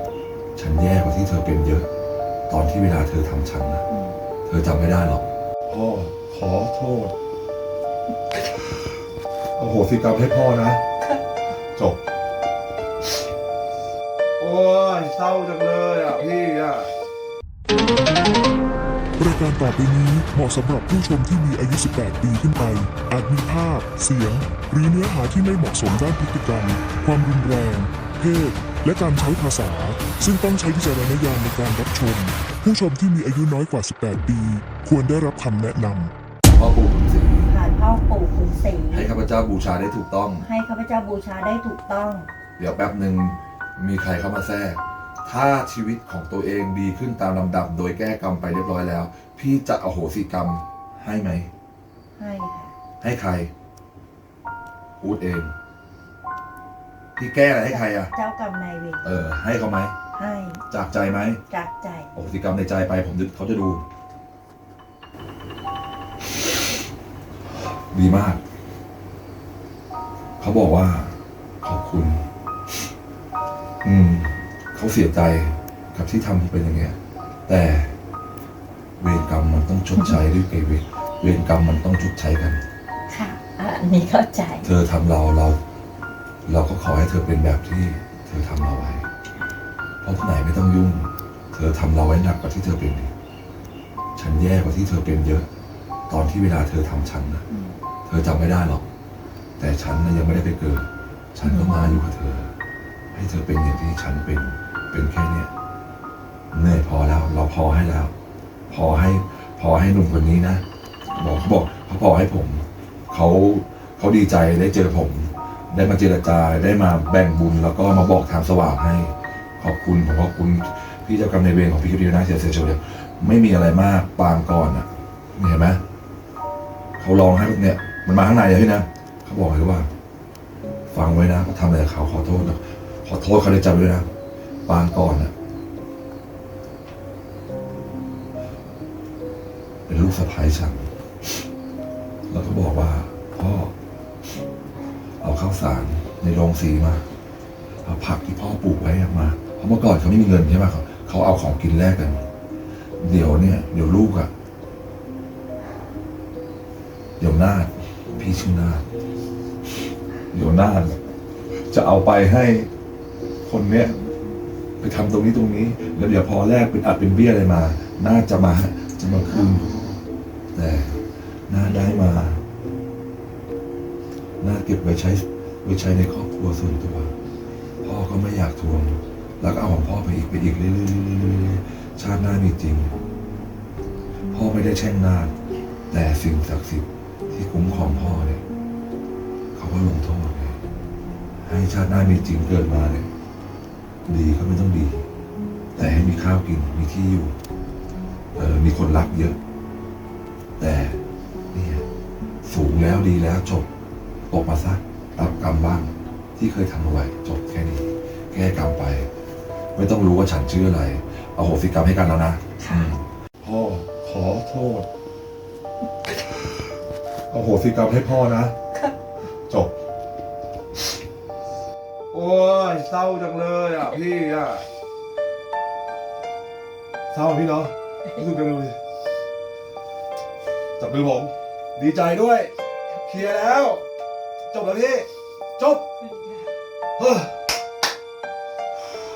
ฉันแย่กว่าที่เธอเป็นเยอะ ตอนที่เวลาเธอทำฉันนะ เธอจำไม่ได้หรอก พ่อขอโทษ โอ้โหสิกรรมให้พ่อนะ จบ โอ้ยเศร้าจังเลยอะพี่อะรายการต่อไปนี้เหมาะสำหรับผู้ชมที่มีอายุ 18 ปีขึ้นไป อาจมีภาพ เสียง หรือเนื้อหาที่ไม่เหมาะสมด้านพฤติกรรม ความรุนแรง เพศ และการใช้ภาษา ซึ่งต้องใช้วิจารณญาณในการรับชม ผู้ชมที่มีอายุน้อยกว่า 18 ปี ควรได้รับคำแนะนำ พ่อปู่ขุนศรีผ่านพ่อปู่ขุนศรีให้ข้าพเจ้าบูชาได้ถูกต้อง ให้ข้าพเจ้าบูชาได้ถูกต้อง เดี๋ยวแป๊บหนึ่งมีใครเข้ามาแทรก ถ้าชีวิตของตัวเองดีขึ้นตามลำดับโดยแก้กรรมไปเรียบร้อยแล้ว พี่จะอโหสิกรรมให้ไหม ให้ค่ะให้ใคร พูดเอง พี่แก้อะไรให้ใครอะ เจ้ากรรมนายเวรเออ ให้เขาไหม ให้จากใจไหมจากใจอโหสิกรรมในใจไปผมดึกเขาจะดู ดีมาก เขาบอกว่า ขอบคุณ อืม เขาเสียใจกับที่ทำเป็นอย่างเงี้ย แต่เวรกรรมมันต้องชดใช้ด้วยเกเวรเวรกรรมมันต้องชดใช้กัน ค่ะ อันนี้เข้าใจ เธอทำเราเรา เราก็ขอให้เธอเป็นแบบที่เธอทำเราไว้เพราะที่ไหนไม่ต้องยุ่ง เธอทำเราไว้หนักกว่าที่เธอเป็นอีกฉันแย่กว่าที่เธอเป็นเยอะ ตอนที่เวลาเธอทำฉันนะเธอจำไม่ได้หรอก แต่ฉันนะยังไม่ได้ไปเกิด ฉันก็มาอยู่กับเธอ ให้เธอเป็นอย่างที่ฉันเป็น เป็นแค่เนี้ยเหนื่อยพอแล้ว เราพอให้แล้ว พอให้พอให้หนุ่มคนนี้นะ บอกเขาบอกเขาพอให้ผม เขาเขาดีใจได้เจอผม ได้มาเจรจาได้มาแบ่งบุญ แล้วก็มาบอกทางสว่างให้ ขอบคุณผมขอบคุณพี่เจ้ากรรมในายเวรของพี่คิวดีนะเสียเสียเฉยไม่มีอะไรมากปางก่อนอะนี่เห็นไหมเขาร้องให้เนี่ยมันมาข้างในเลยพี่นะเขาบอกเลยว่า ฟังไว้นะเขาทำอะไรเขาขอโทษนะขอโทษเขาในใจด้วยนะปางก่อนอะเป็นลูกสะพ้ายฉันแล้วก็บอกว่าพ่อ เอาข้าวสารในโรงสีมาเอาผักที่พ่อปลูกไว้มา เพราะเมื่อก่อนเขาไม่มีเงินใช่ไหมเขาเขาเอาของกินแลกกัน เดี๋ยวเนี่ย เดี๋ยวลูกอะเดี๋ยวนาดพี่ชื่อนาดเดี๋ยวนาดจะเอาไปให้คนเนี้ยไปทำตรงนี้ตรงนี้ แล้วเดี๋ยวพอแลกเป็นอัดเป็นเบี้ยอะไรมา น่าจะมาจะมาคืนแต่น่าได้มา เก็บไว้ใช้ไว้ใช้ในครอบครัวส่วนตัว พ่อก็ไม่อยากทวง แล้วก็เอาของพ่อไปอีกไปอีกเรื่อยๆชาติหน้ามีจริง พ่อไม่ได้แช่งนาแต่สิ่งศักดิ์สิทธิ์ที่คุ้มครองพ่อเนี่ยเขาก็ลงโทษไงให้ชาติหน้ามีจริงเกิดมาเนี่ยดีก็ไม่ต้องดี แต่ให้มีข้าวกินมีที่อยู่เออมีคนรักเยอะ แต่เนี่ยสูงแล้วดีแล้วจบ ตกมาซะรับกรรมบ้างที่เคยทำเอาไว้จบแค่นี้ แก้กรรมไป ไม่ต้องรู้ว่าฉันชื่ออะไรเอาโหสิกรรมให้กันแล้วนะค่ะ พ่อขอโทษเอาโหสิกรรมให้พ่อนะจบ โอ้ยเศร้าจังเลยอะพี่อะเศร้าพี่เนาะรู้สึกจังเลยจับมือผม ดีใจด้วย เคลียร์แล้ว จบแล้วพี่ จบ เฮ้ย